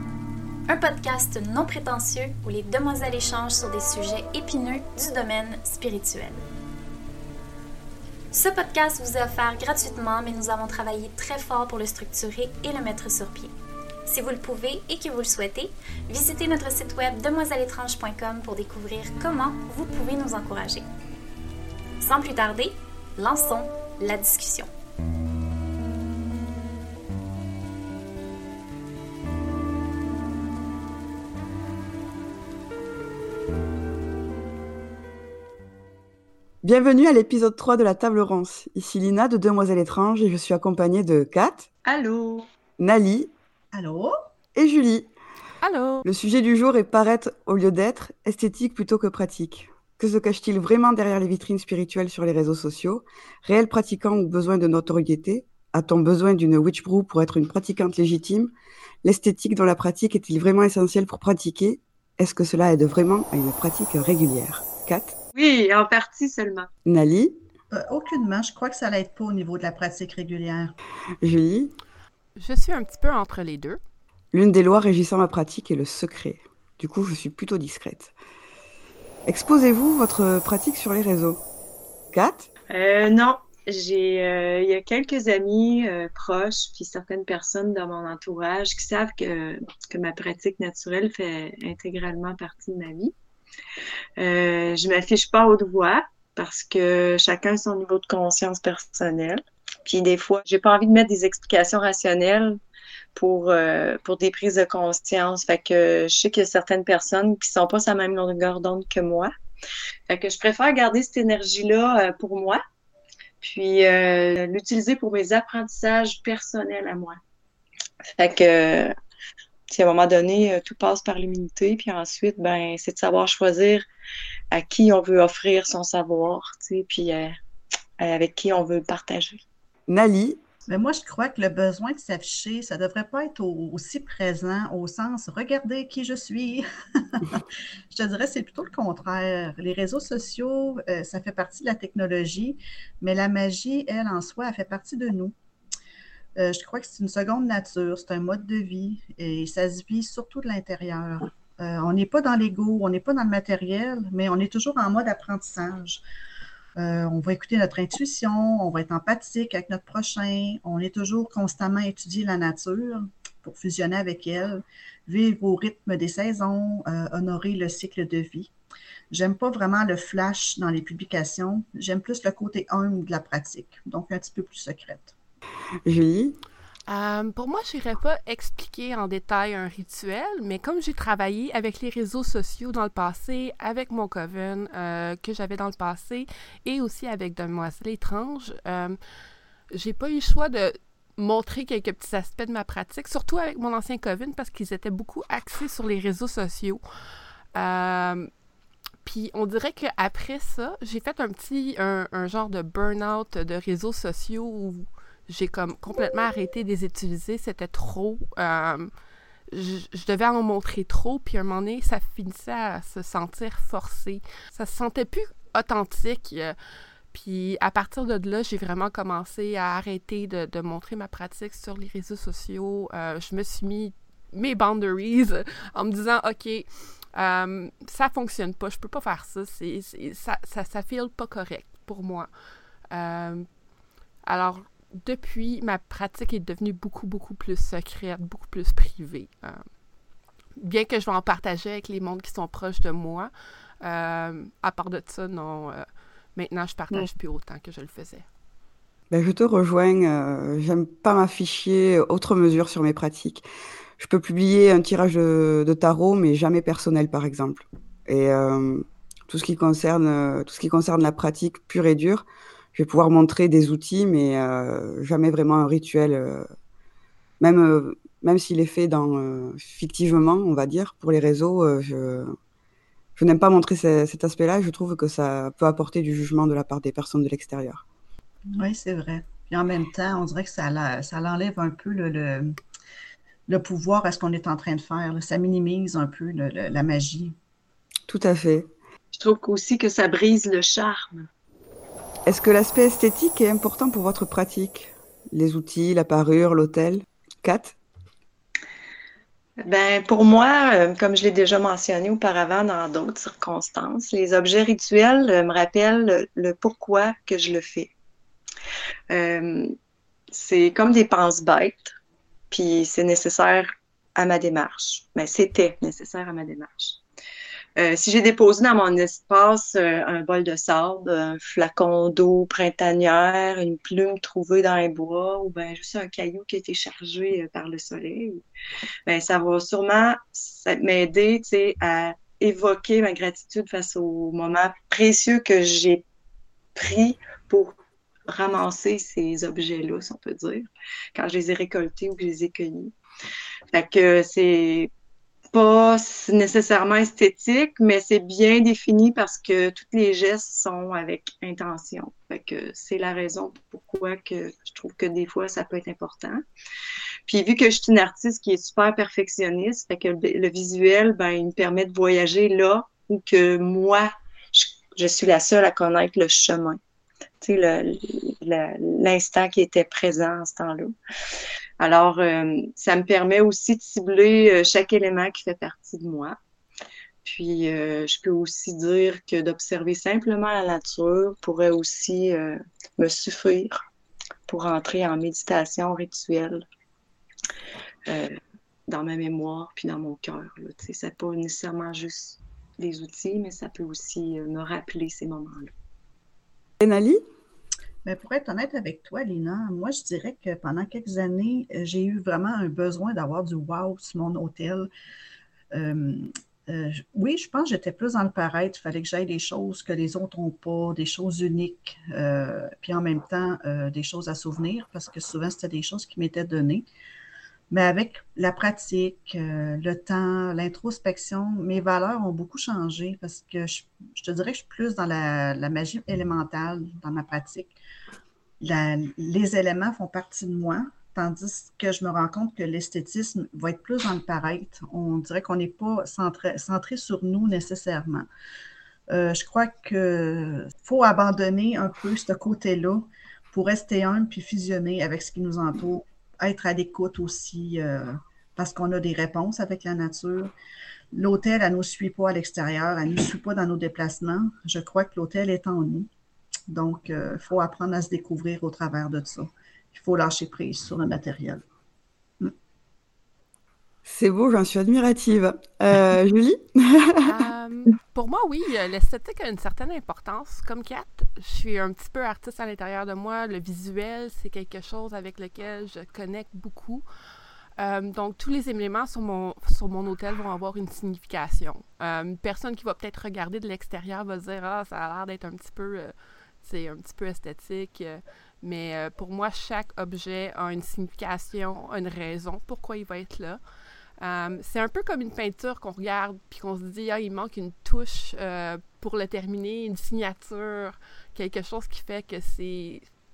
Un podcast non prétentieux où les demoiselles échangent sur des sujets épineux du domaine spirituel. Ce podcast vous est offert gratuitement, mais nous avons travaillé très fort pour le structurer et le mettre sur pied. Si vous le pouvez et que vous le souhaitez, visitez notre site web demoiselleétrange.com pour découvrir comment vous pouvez nous encourager. Sans plus tarder, lançons la discussion. Bienvenue à l'épisode 3 de la table ronce. Ici Lina de Demoiselles étranges et je suis accompagnée de Kat. Allô. Nali. Allô. Et Julie. Allô. Le sujet du jour est paraître au lieu d'être, esthétique plutôt que pratique. Que se cache-t-il vraiment derrière les vitrines spirituelles sur les réseaux sociaux? Réel pratiquant ou besoin de notoriété? A-t-on besoin d'une witch brew pour être une pratiquante légitime? L'esthétique dans la pratique est-il vraiment essentiel pour pratiquer? Est-ce que cela aide vraiment à une pratique régulière? Kat Oui, en partie seulement. Nali? Euh, aucunement. Je crois que ça l'aide pas au niveau de la pratique régulière. Julie? Je suis un petit peu entre les deux. L'une des lois régissant ma pratique est le secret. Du coup, je suis plutôt discrète. Exposez-vous votre pratique sur les réseaux. Kat? Euh, non, j'ai, euh, il y a quelques amis euh, proches, puis certaines personnes dans mon entourage qui savent que, que ma pratique naturelle fait intégralement partie de ma vie. Euh, je m'affiche pas haute voix parce que chacun a son niveau de conscience personnelle. Puis des fois, j'ai pas envie de mettre des explications rationnelles pour, euh, pour des prises de conscience. Fait que je sais qu'il y a certaines personnes qui sont pas sur la même longueur d'onde que moi. Fait que je préfère garder cette énergie-là euh, pour moi, puis euh, l'utiliser pour mes apprentissages personnels à moi. Fait que, si à un moment donné, euh, tout passe par l'humilité, puis ensuite, ben, c'est de savoir choisir à qui on veut offrir son savoir, tu sais, puis euh, avec qui on veut le partager. Nali? Mais moi, je crois que le besoin de s'afficher, ça devrait pas être au- aussi présent au sens regardez qui je suis. je te dirais, c'est plutôt le contraire. Les réseaux sociaux, euh, ça fait partie de la technologie, mais la magie, elle, en soi, elle fait partie de nous. Euh, je crois que c'est une seconde nature, c'est un mode de vie et ça se vit surtout de l'intérieur. Euh, on n'est pas dans l'ego, on n'est pas dans le matériel, mais on est toujours en mode apprentissage. Euh, on va écouter notre intuition, on va être empathique avec notre prochain, on est toujours constamment étudier la nature pour fusionner avec elle, vivre au rythme des saisons, honorer le cycle de vie. J'aime pas vraiment le flash dans les publications, j'aime plus le côté humble de la pratique, donc un petit peu plus secrète. Julie? Euh, pour moi, je n'irais pas expliquer en détail un rituel, mais comme j'ai travaillé avec les réseaux sociaux dans le passé, avec mon coven euh, que j'avais dans le passé, et aussi avec Demoiselle étrange, euh, j'ai pas eu le choix de montrer quelques petits aspects de ma pratique, surtout avec mon ancien coven, parce qu'ils étaient beaucoup axés sur les réseaux sociaux. Euh, puis on dirait qu'après ça, j'ai fait un petit, un, un genre de burn-out de réseaux sociaux où j'ai comme complètement arrêté de les utiliser. C'était trop. euh, je, devais en montrer trop, puis à un moment donné, ça finissait à se sentir forcé. Ça se sentait plus authentique. euh, puis à partir de là, j'ai vraiment commencé à arrêter de, montrer ma pratique sur les réseaux sociaux. Euh, je me suis mis mes boundaries en me disant, OK, euh, ça fonctionne pas, je peux pas faire ça, ça, ça, ça pas correct pour moi. Alors, depuis, ma pratique est devenue beaucoup, beaucoup plus secrète, beaucoup plus privée. Euh, bien que je vais en partager avec les mondes qui sont proches de moi, euh, à part de ça, non, euh, maintenant, je partage plus autant que je le faisais. Ben, je te rejoins. J'aime pas m'afficher autre mesure sur mes pratiques. Je peux publier un tirage de, de tarot, mais jamais personnel, par exemple. Et tout ce qui concerne, tout ce qui concerne la pratique pure et dure, je vais pouvoir montrer des outils, mais euh, jamais vraiment un rituel. euh, même euh, même s'il est fait dans, euh, fictivement, on va dire, pour les réseaux, euh, je, je n'aime pas montrer ce- cet aspect-là. et Je trouve que ça peut apporter du jugement de la part des personnes de l'extérieur. Oui, c'est vrai. Puis en même temps, on dirait que ça, la- ça l'enlève un peu le, le, le pouvoir à ce qu'on est en train de faire. là. Ça minimise un peu le- le- la magie. Tout à fait. Je trouve aussi que ça brise le charme. Est-ce que l'aspect esthétique est important pour votre pratique? Les outils, la parure, l'hôtel? Kat? Ben, pour moi, euh, comme je l'ai déjà mentionné auparavant dans d'autres circonstances, les objets rituels euh, me rappellent le, pourquoi que je le fais. Euh, c'est comme des penses-bêtes, puis c'est nécessaire à ma démarche. Mais ben, c'était nécessaire à ma démarche. Euh, si j'ai déposé dans mon espace euh, un bol de sable, un flacon d'eau printanière, une plume trouvée dans les bois ou juste un caillou qui a été chargé euh, par le soleil, ben, ça va sûrement m'aider à évoquer ma gratitude face au moment précieux que j'ai pris pour ramasser ces objets-là, si on peut dire, quand je les ai récoltés ou que je les ai cueillis. Fait que c'est pas nécessairement esthétique, mais c'est bien défini parce que tous les gestes sont avec intention. Fait que c'est la raison pourquoi que je trouve que des fois ça peut être important. Puis vu que je suis une artiste qui est super perfectionniste, fait que le, visuel, ben, il me permet de voyager là où que moi, je, suis la seule à connaître le chemin. L'instant qui était présent à ce temps-là. Alors, euh, ça me permet aussi de cibler euh, chaque élément qui fait partie de moi. Puis, euh, je peux aussi dire que d'observer simplement la nature pourrait aussi me suffire pour entrer en méditation rituelle dans ma mémoire puis dans mon cœur. Ça n'est pas nécessairement juste des outils, mais ça peut aussi me rappeler ces moments-là. Benali? Mais pour être honnête avec toi, Lina, moi, je dirais que pendant quelques années, euh, j'ai eu vraiment un besoin d'avoir du wow sur mon hôtel. Euh, euh, oui, je pense que j'étais plus dans le paraître. Il fallait que j'aille des choses que les autres n'ont pas, des choses uniques, puis en même temps, des choses à souvenir, parce que souvent, c'était des choses qui m'étaient données. Mais avec la pratique, le temps, l'introspection, mes valeurs ont beaucoup changé parce que je, te dirais que je suis plus dans la, magie élémentale dans ma pratique les éléments font partie de moi, tandis que je me rends compte que l'esthétisme va être plus dans le paraître. On dirait qu'on n'est pas centré, sur nous nécessairement. Euh, je crois qu'il faut abandonner un peu ce côté-là pour rester un puis fusionner avec ce qui nous entoure, être à l'écoute aussi euh, parce qu'on a des réponses avec la nature. L'hôtel, elle ne nous suit pas à l'extérieur, elle ne nous suit pas dans nos déplacements. Je crois que l'hôtel est en nous. Donc, il euh, faut apprendre à se découvrir au travers de ça. Il faut lâcher prise sur le matériel. C'est beau, j'en suis admirative. Euh, Julie? Euh, pour moi, oui, l'esthétique a une certaine importance. Comme Kat, je suis un petit peu artiste à l'intérieur de moi. Le visuel, c'est quelque chose avec lequel je connecte beaucoup. donc, tous les éléments sur mon, sur mon hôtel vont avoir une signification. une personne qui va peut-être regarder de l'extérieur va dire Ah, ça a l'air d'être un petit peu c'est un petit peu esthétique. Euh, mais euh, pour moi, chaque objet a une signification, une raison pourquoi il va être là. Euh, c'est un peu comme une peinture qu'on regarde puis qu'on se dit ah il manque une touche pour le terminer, une signature, quelque chose qui fait que c'est